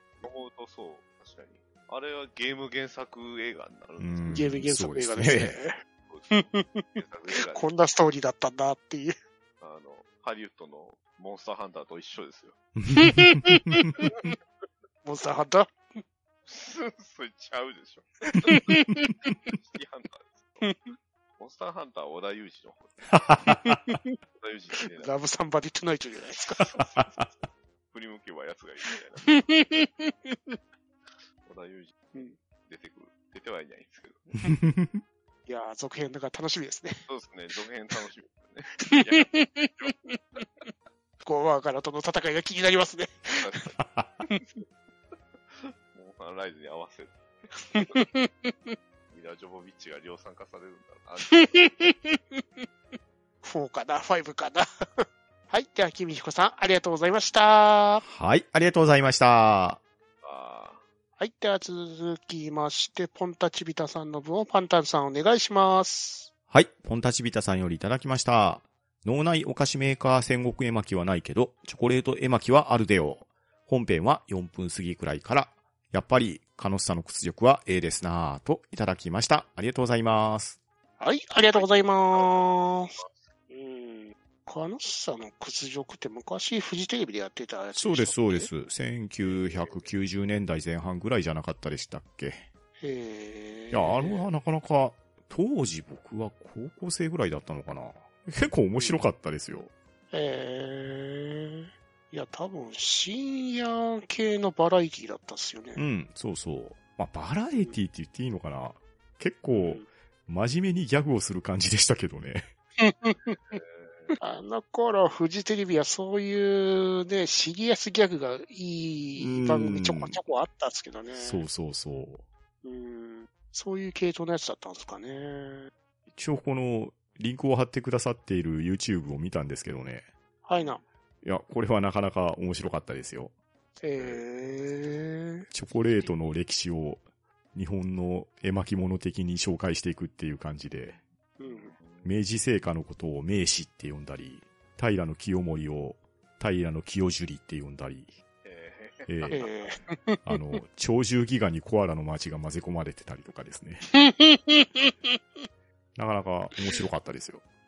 思うとそう、確かに。あれはゲーム原作映画になるうんですんゲーム原作映画そうでですすねね。。けど、原作映画でこんなストーリーだったんだっていう。あの、ハリウッドのモンスターハンターと一緒ですよ。 モンスターハンターそれちゃうでしょ。 シティハンターですよ。モンスターハンターは織田裕二の方。織田裕二じゃねえ なラブサンバディトゥナイトじゃないです か。振り向けば奴がいるみたいな。織田裕二うん出てくる。出てはいないんですけど。いやー、続編だから楽しみですね。そうですね、続編楽しみ ですね。いやゴーワーからとの戦いが気になりますね。モンハンライズに合わせる。ミラ・ジョボビッチが量産化されるんだな。 4かな ?5 かなはい。では、君彦さん、ありがとうございました。はい、ありがとうございました。あはい。では、続きまして、ポンタチビタさんの分をパンタンさんお願いします。はい、ポンタチビタさんよりいただきました。脳内お菓子メーカー戦国絵巻はないけど、チョコレート絵巻はあるでよ。本編は4分過ぎくらいから、やっぱり、カノスさんの屈辱は A ですなぁといただきました。ありがとうございます。はい。ありがとうございます。うん。カノッサの屈辱って昔、フジテレビでやってたやつそうでしたす、っけそうで。す。1990年代前半ぐらいじゃなかったでしたっけ。へえ。いや、あれはなかなか、当時僕は高校生ぐらいだったのかな。結構面白かったですよ。えー、いや、多分深夜系のバラエティだったっすよね。うん、そうそう。まあ、バラエティって言っていいのかな。結構、真面目にギャグをする感じでしたけどね。あの頃、フジテレビはそういうね、シリアスギャグがいい番組ちょこちょこあったっすけどね。そうそうそう。うん。そういう系統のやつだったんですかね。一応この、リンクを貼ってくださっている YouTube を見たんですけどね。はいな。いや、これはなかなか面白かったですよ。えー、チョコレートの歴史を日本の絵巻物的に紹介していくっていう感じで、うん。明治聖火のことを明治って呼んだり、平の清盛を平の清樹って呼んだり、ええーえあの、鳥獣ギガにコアラの街が混ぜ込まれてたりとかですね。なかなか面白かったですよ。